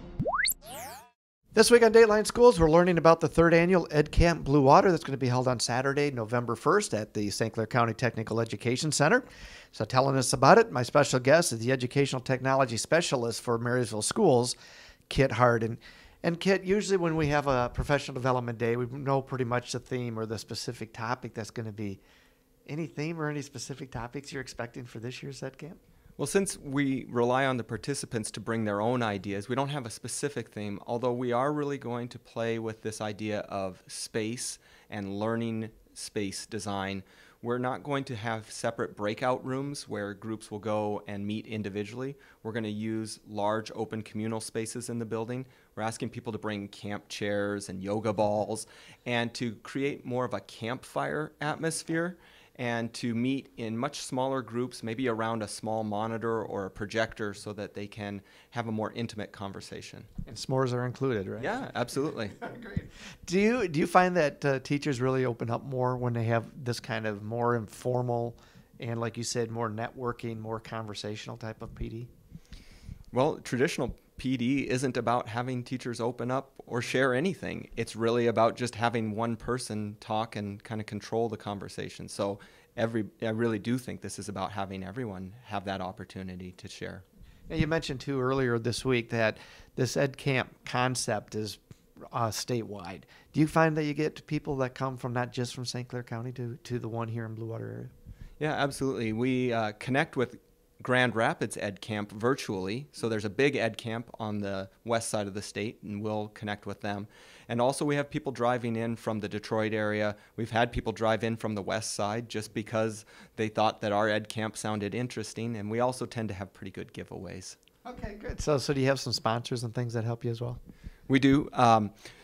This week on Dateline Schools, we're learning about the third annual Ed Camp Blue Water that's going to be held on Saturday, November 1st at the St. Clair County Technical Education Center. So, telling us about it, my special guest is the Educational Technology Specialist for Marysville Schools, Kit Harden. And Kit, usually when we have a professional development day, we know pretty much the theme or the specific topic that's going to be. Any theme or any specific topics you're expecting for this year's Ed Camp? Well, since we rely on the participants to bring their own ideas, we don't have a specific theme, although we are really going to play with this idea of space and learning space design. We're not going to have separate breakout rooms where groups will go and meet individually. We're going to use large open communal spaces in the building. We're asking people to bring camp chairs and yoga balls and to create more of a campfire atmosphere and to meet in much smaller groups, maybe around a small monitor or a projector, so that they can have a more intimate conversation. And s'mores are included, right? Yeah, absolutely. Great. Do you do you find that uh, teachers really open up more when they have this kind of more informal and, like you said, more networking, more conversational type of PD? Well, traditional PD isn't about having teachers open up or share anything. It's really about just having one person talk and kind of control the conversation. So every I really do think this is about having everyone have that opportunity to share. Yeah, you mentioned too earlier this week that this Ed Camp concept is uh, statewide. Do you find that you get people that come from not just from St. Clair County to, to the one here in Blue Water area? Yeah, absolutely. We uh, connect with Grand Rapids Ed Camp virtually. So there's a big Ed Camp on the west side of the state, and we'll connect with them. And also, we have people driving in from the Detroit area. We've had people drive in from the west side just because they thought that our Ed Camp sounded interesting. And we also tend to have pretty good giveaways. Okay, good. So, so do you have some sponsors and things that help you as well? We do. Um,